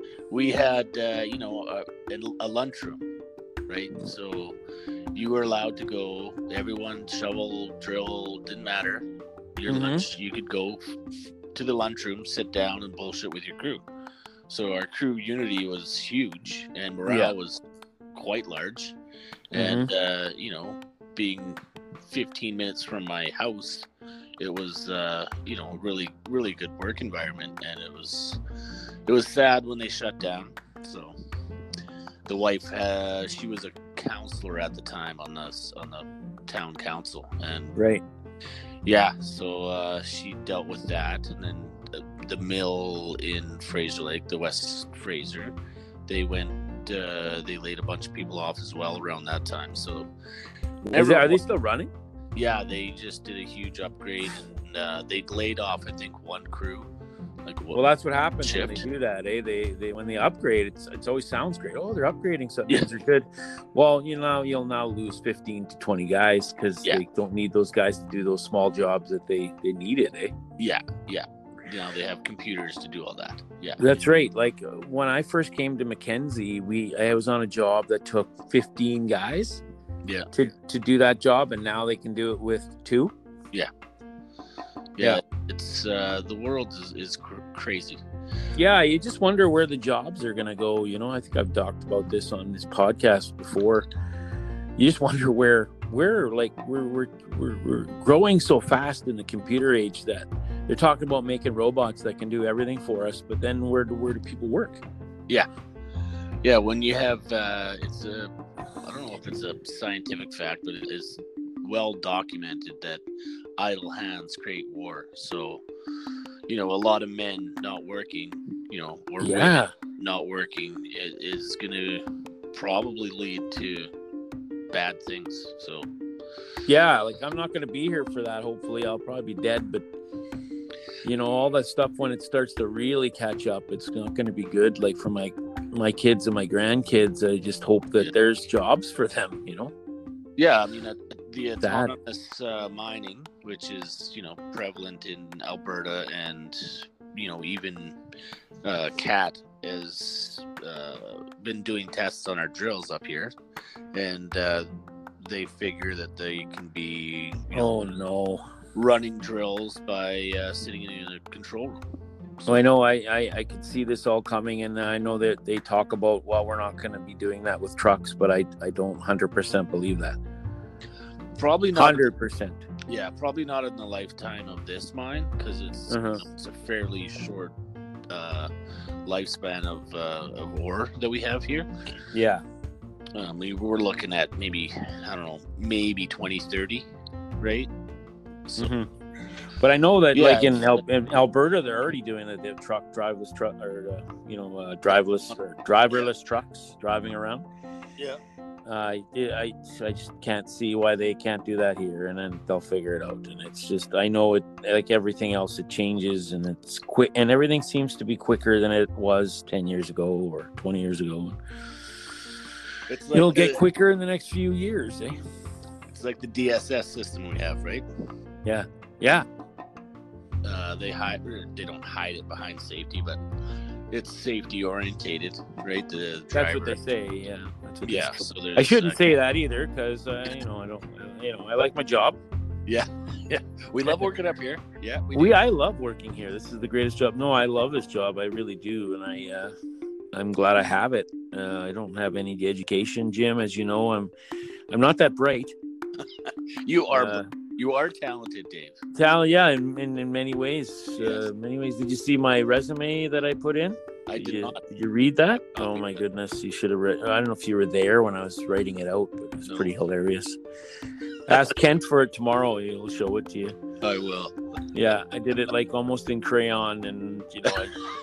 we had uh, you know a, a lunchroom right so you were allowed to go everyone shovel drill didn't matter your Mhm. lunch you could go to the lunchroom sit down and bullshit with your crew so our crew unity was huge and morale Yeah. was quite large and uh, you know being 15 minutes from my house it was uh, you know really really good work environment and it was it was sad when they shut down so the wife uh, she was a counselor at the time on the s- on the town council and Right. yeah so uh, she dealt with that and then the, the mill in fraser lake the west fraser they went uh, they laid a bunch of people off as well around that time so Is it- are Everyone- they still running? yeah, they just did a huge upgrade, and uh, they laid off, I think, one crew. Like, what, Well, that's what happens when they Shift. do that, eh? They they when they upgrade, it's it's always sounds great. Oh, they're upgrading something. Things are good. Well, you know, you'll now lose fifteen to twenty guys because Yeah. they don't need those guys to do those small jobs that they they needed, eh? yeah, yeah. Now they have computers to do all that. Yeah, That's right. Like uh, when I first came to Mackenzie, we I was on a job that took fifteen guys. Yeah. To to do that job, and now they can do it with two. yeah. It's uh, the world is, is cr- crazy. Yeah, you just wonder where the jobs are going to go. You know, I think I've talked about this on this podcast before. You just wonder where where like we're we're we're, we're growing so fast in the computer age that they're talking about making robots that can do everything for us, but then where do where do people work? Yeah, when you have uh, it's a I don't know if it's a scientific fact, but it is well documented that idle hands create war. So, you know, a lot of men not working, you know, or women Yeah, not working i- is going to probably lead to bad things. So, yeah. Like I'm not going to be here for that. Hopefully, I'll probably be dead. But you know, all that stuff when it starts to really catch up, it's not going to be good. Like for my my kids and my grandkids, I just hope that there's jobs for them. You know. yeah, I mean, uh, the Bad. autonomous uh, mining, which is, you know, prevalent in Alberta and, you know, even uh, CAT has uh, been doing tests on our drills up here. And uh, they figure that they can be you know, Oh no. running drills by uh, sitting in a control room. Well, I know I, I I could see this all coming, and I know that they talk about well, we're not going to be doing that with trucks, but I I don't hundred percent believe that. Probably not. Hundred percent. Yeah, probably not in the lifetime of this mine because it's Uh-huh. it's a fairly short uh, lifespan of uh, of ore that we have here. Yeah. Um, we we're looking at maybe I don't know, maybe twenty thirty, right? So, Mhm. But I know that, Yeah. like in, Al- in Alberta, they're already doing it. They have truck driveless truck or uh, you know uh, driveless or driverless trucks driving around. Uh, Yeah. I I I just can't see why they can't do that here, and then they'll figure it out. And it's just I know it like everything else, it changes and it's quick, and everything seems to be quicker than it was ten years ago or twenty years ago. It's It'll like get the- quicker in the next few years, eh? It's like the DSS system we have, right? Yeah. Uh, they hide, or they don't hide it behind safety, but it's safety orientated, right? The That's driver. what they say. Yeah. That's what they yeah. say. So there's, I shouldn't uh, say that either because uh, you know I don't you know I like my job. we love working up here. Yeah. We, We I love working here. This is the greatest job. No, I love this job. I really do, and I uh, I'm glad I have it. Uh, I don't have any education, Jim. As you know, I'm I'm not that bright. do. you are Uh, you are talented, Dave. Tal, yeah, in, in in many ways, Yes. uh, many ways. Did you see my resume that I put in? I did you, not. Did you read that? No, Oh we my didn't. goodness, you should have read. I don't know if you were there when I was writing it out, but it was No. pretty hilarious. Ask Kent for it tomorrow. He'll show it to you. I will. Yeah, I did it like almost in crayon and you know, like,